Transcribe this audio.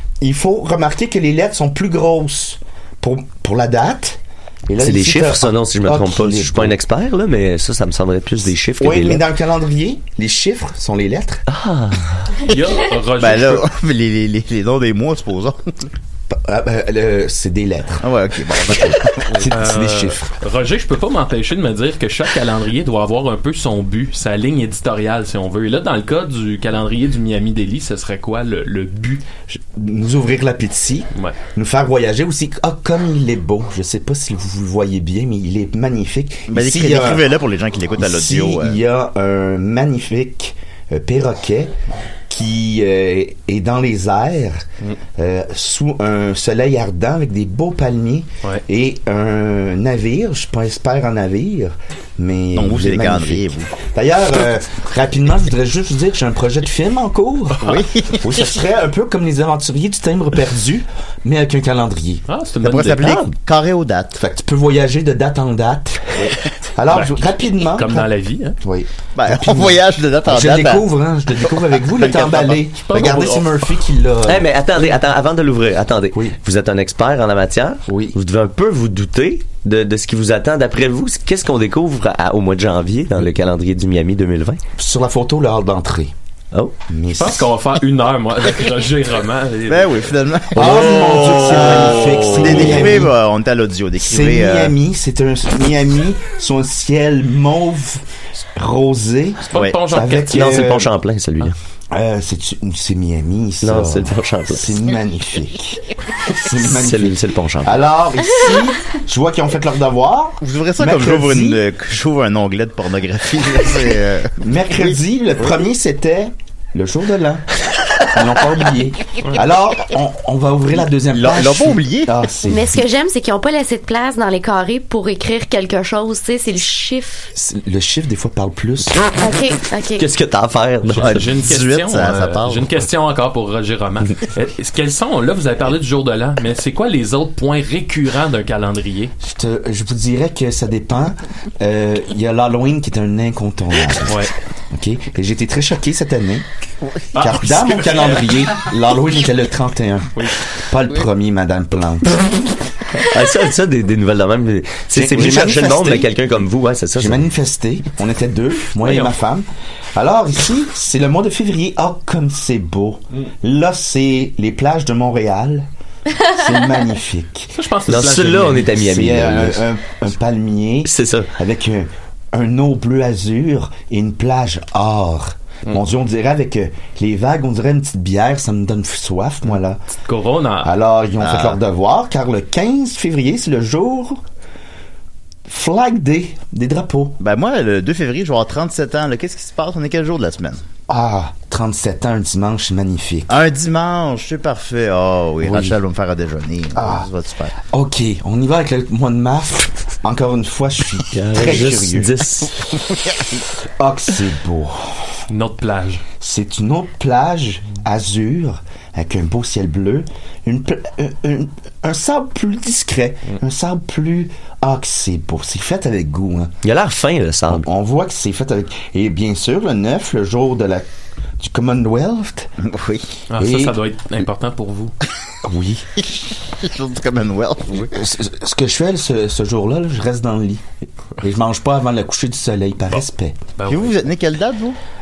il faut remarquer que les lettres sont plus grosses. Pour, pour la date. Et là, C'est des ici, chiffres, t'as- ça, non, si je me trompe pas. Ok, Je suis pas un expert, là, mais ça, ça me semblerait plus des chiffres que Oui, des mais lettres. dans le calendrier, les chiffres sont les lettres. Ah. Ben là, les, les, les, les noms des mois, supposons. ah, ben, c'est des lettres. Ah ouais, ok, bon, C'est c'est Euh, des chiffres. Roger, je peux pas m'empêcher de me dire que chaque calendrier doit avoir un peu son but, sa ligne éditoriale, si on veut. Et là, dans le cas du calendrier du Miami Daily, ce serait quoi le, le but? Nous ouvrir l'appétit, nous faire voyager aussi. Ah, comme il est beau. Je sais pas si vous le voyez bien, mais il est magnifique. Ben, Ici, décri- il y a- décrivez-le pour les gens qui l'écoutent à Ici, l'audio, euh. Il y a un magnifique euh, perroquet qui euh, est dans les airs Mm. euh, sous un soleil ardent avec des beaux palmiers et un navire. Je suis pas expert en navire, mais Non, vous, il c'est est les calendriers, magnifique. D'ailleurs, euh, rapidement, je voudrais juste vous dire que j'ai un projet de film en cours. Oui. oui, ça serait un peu comme les aventuriers du timbre perdu, mais avec un calendrier. Ah, c'est une Ça bonne pourrait idée. s'appeler carré aux dates. Fait que tu peux voyager de date en date. Alors, Ben, je- rapidement. Comme dans la vie, hein? Oui. Ben, Rapidement. on voyage de date en je date. ben. Je découvre, hein, je le découvre avec vous, le temps emballé. Regardez, c'est Murphy qui l'a. Eh, mais attendez, attends, avant de l'ouvrir, attendez. Vous êtes un expert en la matière. Oui. Vous devez un peu vous douter de, de ce qui vous attend d'après vous. Qu'est-ce qu'on découvre à- à- au mois de janvier dans le calendrier du Miami 2020? Sur la photo, le hall d'entrée. Oh. Je pense qu'on va faire une heure, moi, avec Roger Roman. Ben oui, finalement. Oh, Oh. mon Dieu, c'est magnifique, c'est Des- Miami. décrivez, bah, on est à l'audio. C'est Décrivez. euh, Miami, c'est un Miami, son ciel mauve, rosé. C'est pas le pont Jean- Non, euh, c'est le pont Champlain, celui-là. c'est c'est Miami, ça. Non, c'est le pont Champlain. C'est magnifique. c'est C'est magnifique. le, c'est le pont Champlain. Alors, ici, je vois qu'ils ont fait leur devoir. Vous ouvrez ça comme j'ouvre une- euh, que j'ouvre un onglet de pornographie. là, c'est, euh, Mercredi, le premier, c'était le jour de l'an. Ils l'ont pas oublié. Alors, on, on va ouvrir la deuxième page. Ils l'ont pas oublié. Mais ce que j'aime, c'est qu'ils n'ont pas laissé de place dans les carrés pour écrire quelque chose. Tu sais, c'est le chiffre. Le chiffre, des fois, parle plus. OK, OK. Qu'est-ce que t'as à faire? J'ai- dans J'ai une 18, question. ça- ça euh, part. J'ai une question encore pour Roger Roman. Euh, Quels sont, là, vous avez parlé du jour de l'an, mais c'est quoi les autres points récurrents d'un calendrier? Je, te- je vous dirais que ça dépend. Euh, Il y a l'Halloween qui est un incontournable. Ouais. OK? Et j'ai été très choqué cette année. Ah, car oui, dans c'est mon vrai. calendrier, l'Halloween était le 31. Pas le premier, Madame Plante. Ah, ça, ça, des, des nouvelles de même. mais- C'est J'ai- c'est venu j'ai chercher le monde, manifesté. mais quelqu'un comme vous, ouais, c'est ça. J'ai ça. manifesté. On était deux, moi Voyons. et ma femme. Alors ici, c'est le mois de février. Ah, comme c'est beau. Là, c'est les plages de Montréal. C'est magnifique. Ça, je pense que Dans c'est la celui-là, journée. on est à Miami. C'est là, un, là. un- un palmier. C'est ça. Euh, Avec un, un eau bleu azur et une plage or. Mm. Mon Dieu, on dirait avec euh, les vagues, on dirait une petite bière, ça me donne soif, moi, là. Corona. Alors, ils ont Ah. fait leur devoir, car le 15 février, c'est le jour Flag Day, des drapeaux. Ben moi, le 2 février, je vais avoir 37 ans. là. Qu'est-ce qui se passe? On est quel jour de la semaine? Ah, 37 ans, un dimanche, c'est magnifique. Un dimanche, c'est parfait. Oh oui, Oui. Rachel va me faire à déjeuner. Ah. Ça va être super. OK, on y va avec le mois de mars. Encore une fois, je suis très Juste curieux. 10. Ah, que c'est beau. Une autre plage. C'est une autre plage azur avec un beau ciel bleu, une euh, pla- un- un, un sable plus discret, Mm. un sable plus ah que c'est beau, c'est fait avec goût. Hein. Il a l'air fin le sable. On, on voit que c'est fait avec et bien sûr le 9 le jour de la du Commonwealth. Oui. Ah, ça, ça doit être important pour vous. Oui. Commonwealth. Ce, ce- ce que je fais ce, ce jour-là, là, je reste dans le lit et je mange pas avant le coucher du soleil par respect. Ben Puis vous, vous êtes né quelle date, vous?